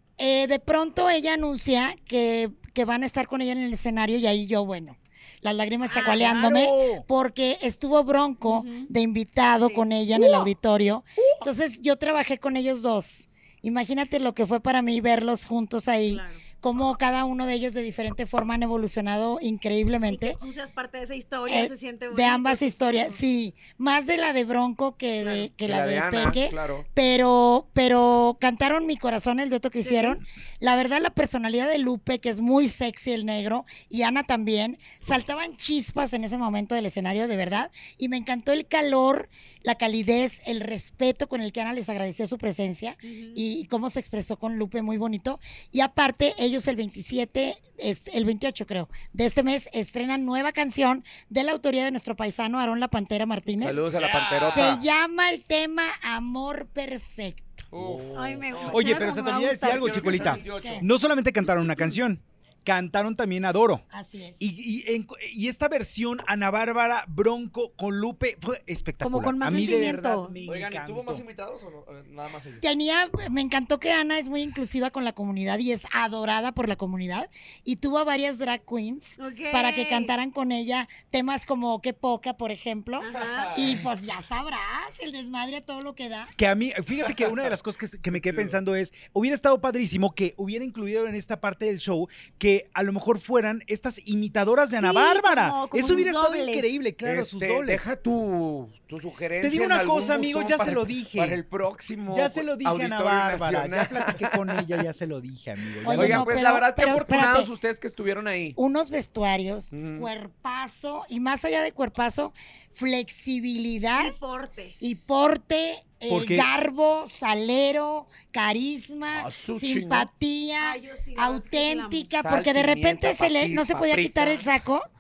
Eh, de pronto ella anuncia que, que van a estar con ella en el escenario y ahí yo, bueno, las lágrimas Ah, chacualeándome. ¡Claro! Porque estuvo Bronco Ujú. de invitado Sí. con ella Uh. en el auditorio. Entonces yo trabajé con ellos dos. Imagínate lo que fue para mí verlos juntos ahí, Claro. cómo cada uno de ellos de diferente forma han evolucionado Y que increíblemente. tú seas parte de esa historia, Eh, se siente De bonito. ambas historias, sí, más de la de Bronco que, de, que Y la, de, Ana, Peque claro. pero, pero cantaron mi corazón el dueto que Sí. hicieron. La verdad, la personalidad de Lupe, que es muy sexy el negro, y Ana también, saltaban chispas en ese momento del escenario, de verdad. Y me encantó el calor, la calidez, el respeto con el que Ana les agradeció su presencia y, y cómo se expresó con Lupe, muy bonito. Y aparte, ellos el 27, este, el 28 creo, de este mes estrenan nueva canción de la autoría de nuestro paisano Aarón La Pantera Martínez. Saludos a la Se panterota. llama el tema Amor Perfecto. Uf. Ay, me gusta. Oye, pero se te me va a olvida decir gustar. algo, Yo creo que chicuelita. es el 28. ¿Qué? No solamente cantaron una canción, cantaron también Adoro. Así es. Y, y en- y esta versión, Ana Bárbara, Bronco, con Lupe, fue espectacular. Como con más A mí de sentimiento. verdad me Oigan, ¿y tuvo encantó. más invitados o no? Eh, Nada más ellos. Tenía, me encantó que Ana es muy inclusiva con la comunidad y es adorada por la comunidad. Y tuvo a varias drag queens Ok. para que cantaran con ella temas como Qué poca, por ejemplo. Ah, Ajá. Y pues ya sabrás, el desmadre a todo lo que da. Que a mí, fíjate que una de las cosas que, que me quedé pensando es, hubiera estado padrísimo que hubiera incluido en esta parte del show que a lo mejor fueran estas imitadoras de Ana Sí, Bárbara. como- como Eso hubiera sus estado dobles. increíble, claro, sus Este, dobles. Deja tu, tu sugerencia. Te digo en una algún cosa, amigo, buzón ya se para- lo dije. Para el próximo. Ya se lo dije a Ana Auditorio Bárbara, ya Nacional. platiqué con ella, ya se lo dije, amigo. ya Oye, lo Oigan, no, pues la pero- verdad, qué pero afortunados espérate. ustedes que estuvieron Uh, ahí. Unos vestuarios, Mm. cuerpazo y más allá de cuerpazo, flexibilidad Y porte. y porte, eh, Porque- Ah, garbo, salero, carisma, A su simpatía. Ay, Ah, yo sí, la verdad es que sí la amo. auténtica, Sal, porque de pimienta, repente se le, no se papi- podía quitar el paprika. saco